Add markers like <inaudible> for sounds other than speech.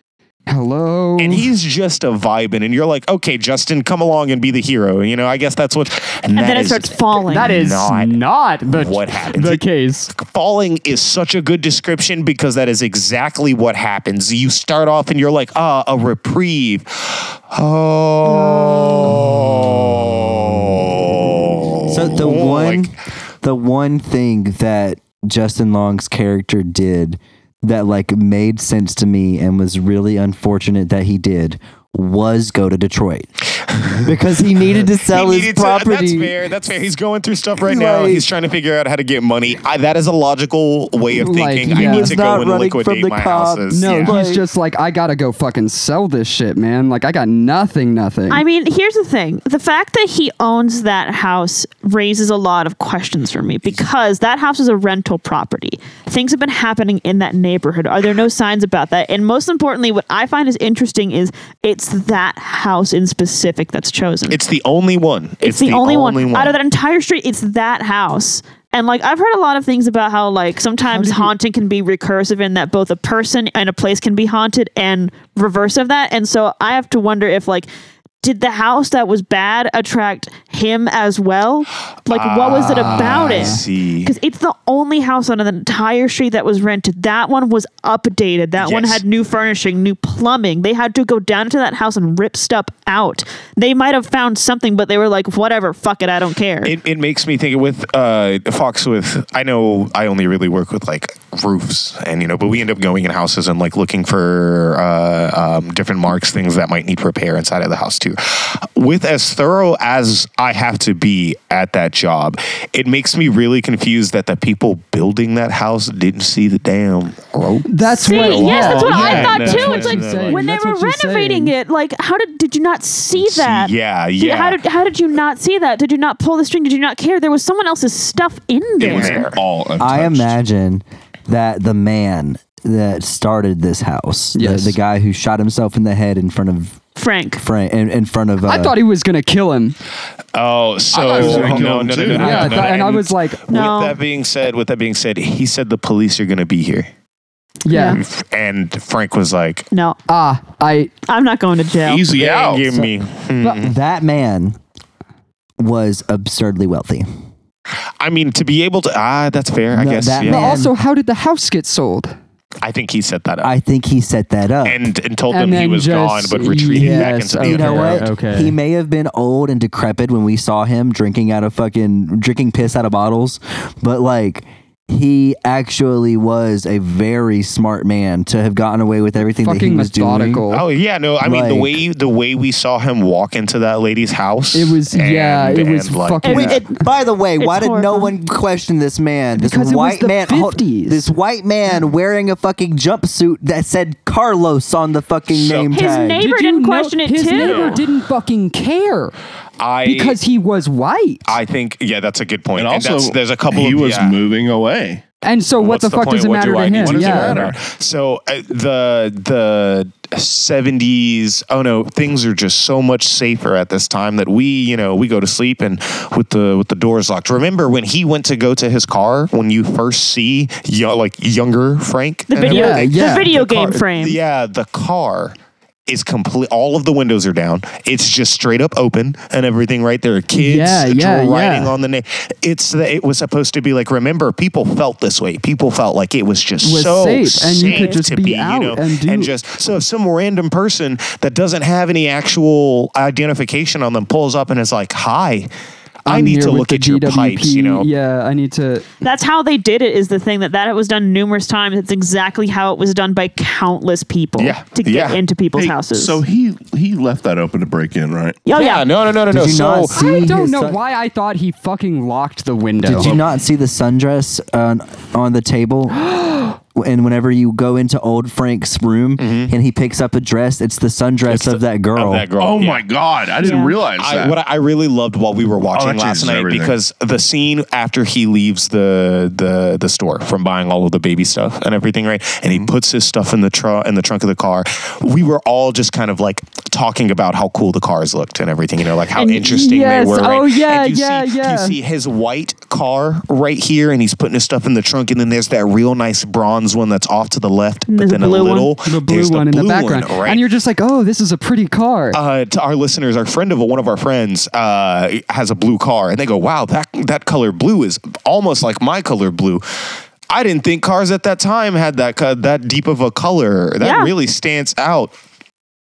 "Hello." And he's just a vibing, and you're like, okay, Justin, come along and be the hero. You know, I guess that's what. And, and that then it is- starts falling. that is not not, the, what happens. The case. falling is such a good description because that is exactly what happens. You start off and you're like, ah, a reprieve. Oh. So the one, Like, the one thing that Justin Long's character did that like <laughs> made sense to me and was really unfortunate that he did was go to Detroit. because he needed to sell He his needed to- property. that's fair. That's fair. He's going through stuff right now. Right. He's trying to figure out how to get money. I, that is a logical way of Like, thinking. he I need was to go not and running from liquidate the my cops. houses. No, Yeah. he's Like- just like, I gotta go fucking sell this shit, man. Like, I got nothing, nothing. I mean, here's the thing. The fact that he owns that house raises a lot of questions for me because that house is a rental property. Things have been happening in that neighborhood. Are there no signs about that? And most importantly, what I find is interesting is it's that house in specific that's chosen. It's the only one. It's It's, the, only, one. out of that entire street. It's that house. And like I've heard a lot of things about how like sometimes haunting can be recursive in that both a person and a place can be haunted and reverse of that. And so I have to wonder if like did the house that was bad attract him as well? Like what was it about I it? see. Because it's the only house on an entire street that was rented. That one was updated. That one Yes. had new furnishing, new plumbing. They had to go down to that house and rip stuff out. They might have found something, but they were like, whatever, fuck it, I don't care. It, it makes me think with uh, Fox with I know I only really work with like roofs and you know but we end up going in houses and like looking for uh, um, different marks things that might need repair inside of the house too. With as thorough as I have to be at that job, it makes me really confused that the people building that house didn't see the damn rope. that's See, what. yes, that's what yeah, I thought that's too. what It's she's like saying. when they That's were what she's renovating saying. it, like how did did you not see See, that? yeah, Did- yeah. How did how did you not see that? Did you not pull the string? Did you not care? There was someone else's stuff in there. was there. all untouched. I imagine that the man that started this house, the- Yes. the, guy who shot himself in the head in front of Frank. Frank, in, in front of. Uh, I thought he was gonna kill him. Oh, so thought he was no, gonna no, kill no, him no, too. no, no, Yeah, I no, thought- and I and was like, No. With that being said, with that being said, he said the police are going to be here, yeah, Yeah. and Frank was like, No, ah, I I'm not going to jail. Easy out. Give me. Mm-hmm. that man was absurdly wealthy. I mean, to be able to ah, that's fair. I No, guess. that Yeah. But man- also, how did the house get sold? I think he set that up I think he set that up. and and told them And he then was just- gone, but retreated back yes, into okay. the you know underworld. what? okay. He may have been old and decrepit when we saw him drinking out of fucking drinking piss out of bottles, but like he actually was a very smart man to have gotten away with everything that he Fucking was doing. methodical. Oh yeah, no. I mean, the Like- way the way we saw him walk into that lady's house. It was- yeah, it was fucking- Which, Yeah. by the way, why It's did no horrifying. one question this man? This Because it was white the man, hold- 50s. this white man wearing a fucking jumpsuit that said Carlos on the fucking So- name His name- tag. Neighbor Did you didn't know- question it, his too. neighbor didn't fucking care I because he was white. I think yeah, that's a good point. and And, also, that's, there's a couple. He of, was yeah. moving away. and so, what What's the, fuck point? does it What do matter I to need him? What does it yeah. matter? So uh, the the seventies. Oh no, things are just so much safer at this time that we, you know, we go to sleep and with the with the doors locked. Remember when he went to go to his car when you first see yo- like younger Frank? The and video, Yeah, yeah. the video game car- frame. Yeah, the car is complete. All of the windows are down. It's just straight up open and everything right there. Kids Yeah, yeah, riding yeah. on the name. It's the, it was supposed to be like. Remember, people felt this way. People felt like it was just Was so safe, and you could safe just to be be, out you know, and do- just so if some random person that doesn't have any actual identification on them pulls up and is like, "Hi." I I'm need here to with look the at your DWP. pipes, you know. Yeah, I need to. That's how they did it. Is the thing that that was done numerous times. It's exactly how it was done by countless people Yeah, to get yeah. into people's Hey, houses. So he he left that open to break in, right? oh yeah, no, no, no, no, Did no. you So not see I don't his know son- why I thought he fucking locked the window. Did you not see the sundress on on the table? and whenever you go into old Frank's room and he picks up a dress, it's the sundress of that girl. of that girl. Oh yeah. my god, I didn't Yeah. realize I, that. Oh, what I I really loved while we were watching that last changes night everything. because the scene after he leaves the the the store from buying all of the baby stuff and everything, right? And he Mm-hmm. puts his stuff in the tru- in the trunk of the car. We were all just kind of like talking about how cool the cars looked and everything, you know, like how And- interesting yes, they were. right? oh, yeah, And you yeah, see, yeah. You see his white car right here, and he's putting his stuff in the trunk, and then there's that real nice bronze one that's off to the left, And but there's a then a blue one. little the blue there's one in the blue background, right? and you're just like, "Oh, this is a pretty car." uh, to our listeners, our friend of one of our friends uh, has a blue car, and they go, "Wow, that that color blue is almost like my color blue." I didn't think cars at that time had that co- that deep of a color. That Yeah. really stands out